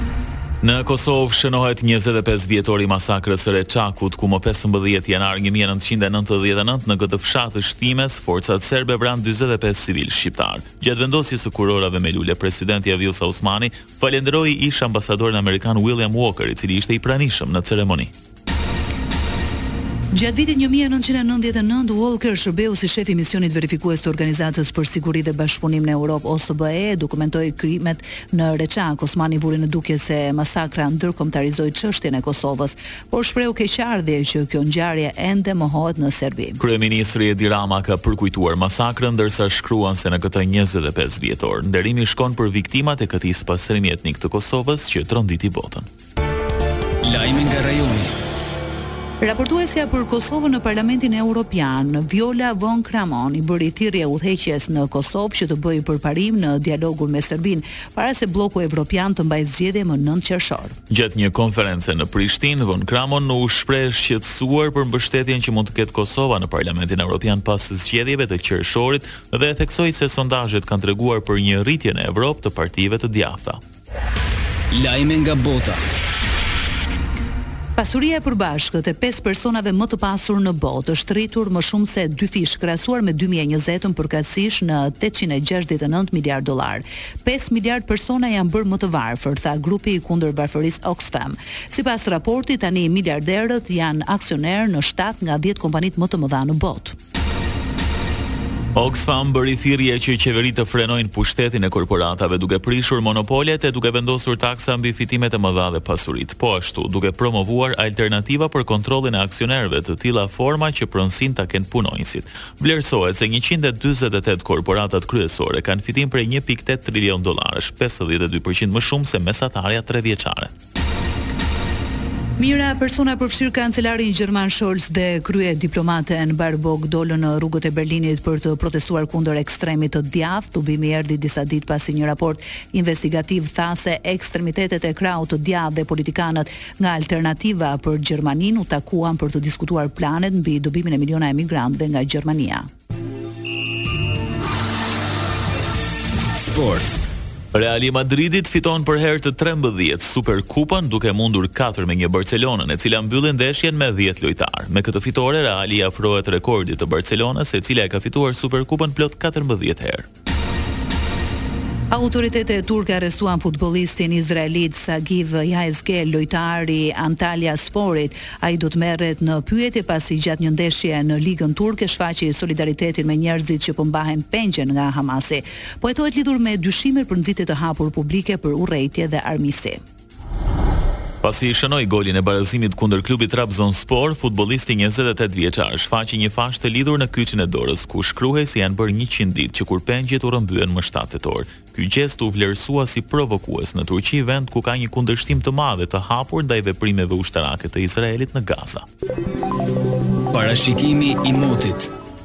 Në Kosovë shënohet njëzet e pesë vjetori i masakrës së Reçakut, ku më pesëmbëdhjetë janar një mijë e nëntëqind e nëntëdhjetë e nëntë në këtë fshat të Shtimes, forcat serbe vranë dyzet e pesë civilë shqiptarë. Gjatë vendosjes së kurorave me lule, presidentja Vjosa Osmani falënderoi ish-ambasadorin amerikan William Walker, i cili ishte i pranishëm në ceremoni. Gjatë vitit një mijë e nëntëqind e nëntëdhjetë e nëntë, Walker shërbeu si shef i Misionit Verifikues të Organizatës për Siguri dhe Bashkëpunim në Europë, OSBE, dokumentoi krimet në Reçak. Osmani vuri në dukje se masakra ndërkombëtarizoi çështjen e Kosovës, por shprehu keqardhje që kjo ngjarje ende mohohet në Serbi. Kryeministri Edi Rama ka përkujtuar masakrën ndërsa shkruan se në këtë njëzet e pesë vjetor, nderimi shkon për viktimat e këtij spastrimi etnik të Kosovës që tronditi botën. Lajme nga rajoni. Raportuesja për Kosovën në Parlamentin Europian, Viola von Cramon, i bëri thirrje udhëheqjes në Kosovë që të bëjë përparim në dialogun me Serbinë, para se blloku evropian të mbajë zgjedhje më nëntë qershor. Gjatë një konference në Prishtinë, von Cramon u shpreh e shqetësuar për mbështetjen që mund të ketë Kosova në Parlamentin Europian pas zgjedhjeve të qershorit dhe theksoi se sondazhet kanë treguar për një rritje në Evropë të partive të djathta. Lajme nga bota. Pasuria e përbashkët e pesë personave më të pasur në botë është rritur më shumë se dyfish krahasuar me dy mijë e njëzetën përkatësisht në tetëqind e gjashtëdhjetë e nëntë miliardë dollarë. Pesë miliardë persona janë bërë më të varfër, tha grupi kundër varfërisë Oxfam. Sipas raportit, tani miliarderët janë aksionerë në shtatë nga dhjetë kompanitë më të mëdha në botë. Oxfam bëri thirrje që qeveritë të frenojnë pushtetin e korporatave duke prishur monopolet e duke vendosur taksa mbi fitimet e mëdha dhe pasuritë. Po ashtu, duke promovuar alternativa për kontrollin e aksionerëve të tilla forma që pronësinë ta kenë punonjësit. Vlerësohet se njëqind e dyzet e tetë korporatat kryesore kanë fitim prej një pikë tetë trilionë dollarësh, pesëdhjetë e dy përqind më shumë se mesatarja trevjeçare. Mijëra persona, përfshirë kancelarin gjerman Scholz dhe kryediplomaten Baerbock, dolën në rrugët e Berlinit për të protestuar kundër ekstremit të djathtë. Tubimi erdhi disa ditë pasi një raport investigativ tha se ekstremitetet e krahut të djathtë dhe politikanët nga Alternativa për Gjermaninë u takuan për të diskutuar planet mbi dëbimin e miliona emigrantëve nga Gjermania. Sport. Reali i Madridit fiton për herë të 13 Superkupën duke mundur 4 me 1 Barcelonën, e cila mbylli ndeshjen me 10 lojtarë. Me këtë fitore Reali i afrohet rekordit të Barcelonës, e cila e ka fituar Superkupën plot 14 herë. Autoritetet turke arrestuan futbollistin izraelit Sagiv Jehezkel, lojtar i Antalya Sporit. Ai do të merret në pyetje pasi gjatë një ndeshje në Ligën Turke shfaqi solidaritetin me njerëzit që po mbahen pengje nga Hamasi. Po hetohet lidhur me dyshimet për nxitje të hapur publike për urrejtje dhe armiqësi. Pasi i shënoi golin e barazimit kundër klubit Trabzonspor, futbollisti 28 vjeçar shfaqi një fashë të lidhur në kyçin e dorës, ku shkruhej se janë bërë 100 ditë që kur pengjet u rrëmbyen më 7 tetor. Ky gjest u vlerësua si provokues në Turqi, vend ku ka një kundërshtim të madh e të hapur ndaj veprimeve ushtarake të Izraelit në Gaza. Parashikimi i motit.